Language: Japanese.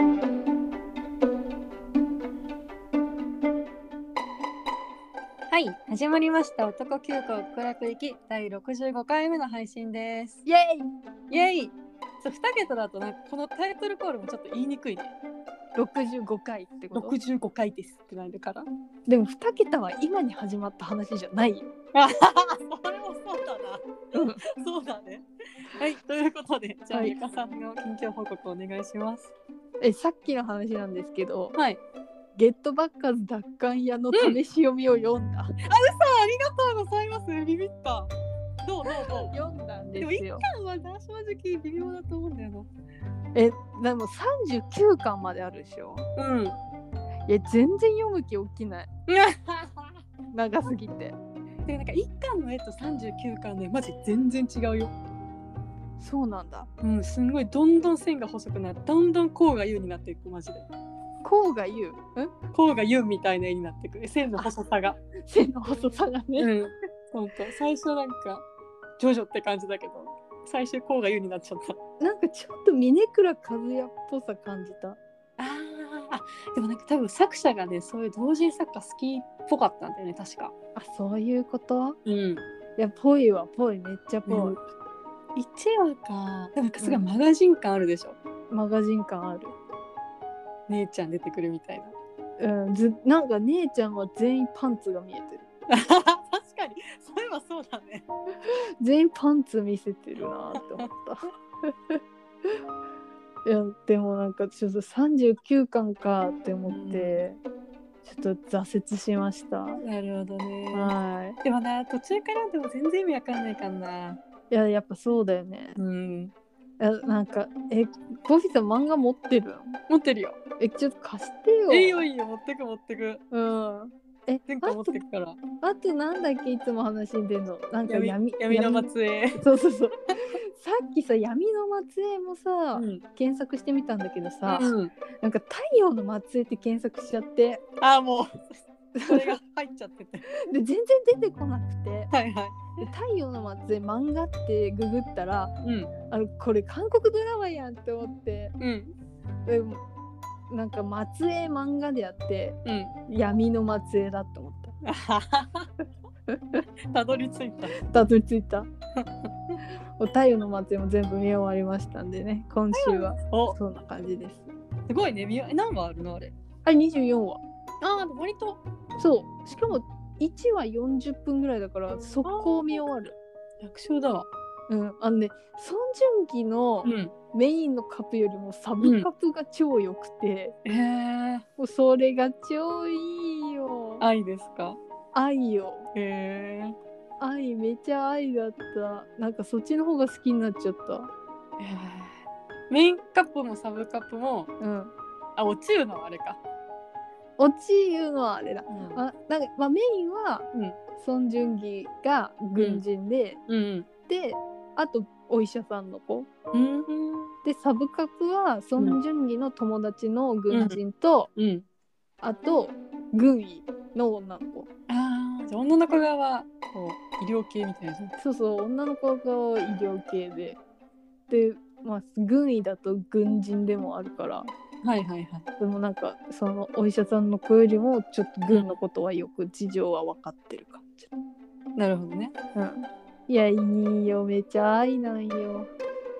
はい、始まりました。男急行極楽行き第65回目の配信です。イエイイエイそう、2桁だとなんかこのタイトルコールもちょっと言いにくいね。 !65 回ってこと65回ですってなるから。でも2桁は今に始まった話じゃないよ。あははそれもそうだな。うん、そうだね。はい、ということで、じゃあ、はいゆかさんの近況報告お願いします。えさっきの話なんですけどはい。 「ゲットバッカーズ奪還屋」の試し読みを読んだ、さあ、ありがとうございます。ビビった。どうどうどう。読んだんででもす一よ。巻はな正直微妙だと思うんだよえでも39巻まであるでしょな。うん。いや全然読む気起きない長すぎてでなんか一巻の絵と三十九巻ねマジ全然違うよ。そうなんだうんすんごいどんどん線が細くなってどんどんこうが優になっていくマジで。こうが言うんこうが優みたいな絵になっていくえ線の細さが。背の細さがね、うん。本当最初なんかジョジョって感じだけど最終こうが優になっちゃった。なんかちょっと峰倉和也っぽさ感じたあーあでもなんか多分作者がねそういう同人作家好きっぽかったんだよね確か。あそういうことうん。いやぽいわぽいめっちゃぽい、うん一話かでもなんかすごいマガジン感あるでしょ、マガジン感ある姉ちゃん出てくるみたいな。うん、ずなんか姉ちゃんは全員パンツが見えてる 確かにそういえばそうだね。全員パンツ見せてるなって思った いやでもなんかちょっと39巻かって思って、ちょっと挫折しましたなるほどね。はでもな途中からでも全然意味わかんないかんな。いいややっぱそうだよねうん。いやなんかえコフィさん漫画持ってるの持ってるよ。えちょっと貸してよいいよいいよ持ってく持ってく。うんえ前あ回持っとてくから。あとなんだっけいつも話に出んのなんか闇闇の末裔。そうそうそう。さっきさ闇の末裔もさ、うん。検索してみたんだけどさ、うん、なんか太陽の末裔って検索しちゃって、あもうそれが入っちゃってて。 で全然出てこなくて、はいはい。で太陽の末裔漫画ってググったら、うんあのこれ韓国ドラマやんって思って、うんでもなんか末裔漫画であってうん。闇の末裔だって思った。あははたどり着いた。たどり着 いた。お太陽の末裔も全部見終わりましたんでね、今週はおそんな感じです。すごいね。みえ何話あるのあれ。あれ24話。ああ割とそうしかも1話40分ぐらいだから速攻見終わる楽勝だわ。うんあのねソン・ジュンギのうん。メインのカップよりもサブカップが超良くて、へえもうそれが超いいよ愛ですか。愛よへえ。愛めちゃ愛だったなんかそっちの方が好きになっちゃったメインカップもサブカップもうんあ落ちるのはあれか、落ちいうのはあれだうあなんか、まあ、メインは、うんソン・ジュンギが軍人で、んであとお医者さんの子、うんでサブカップはソン・ジュンギの友達の軍人と、うんあと軍医の女の子あーじゃあ女の子側はこう医療系みたいなそうそう女の子が医療系でで、まあ、軍医だと軍人でもあるからはいはいはいでもなんかそのお医者さんの子よりもちょっと軍のことはよく事情は分かってる感じ、なるほどねうん、いやいいよめちゃ愛なんよ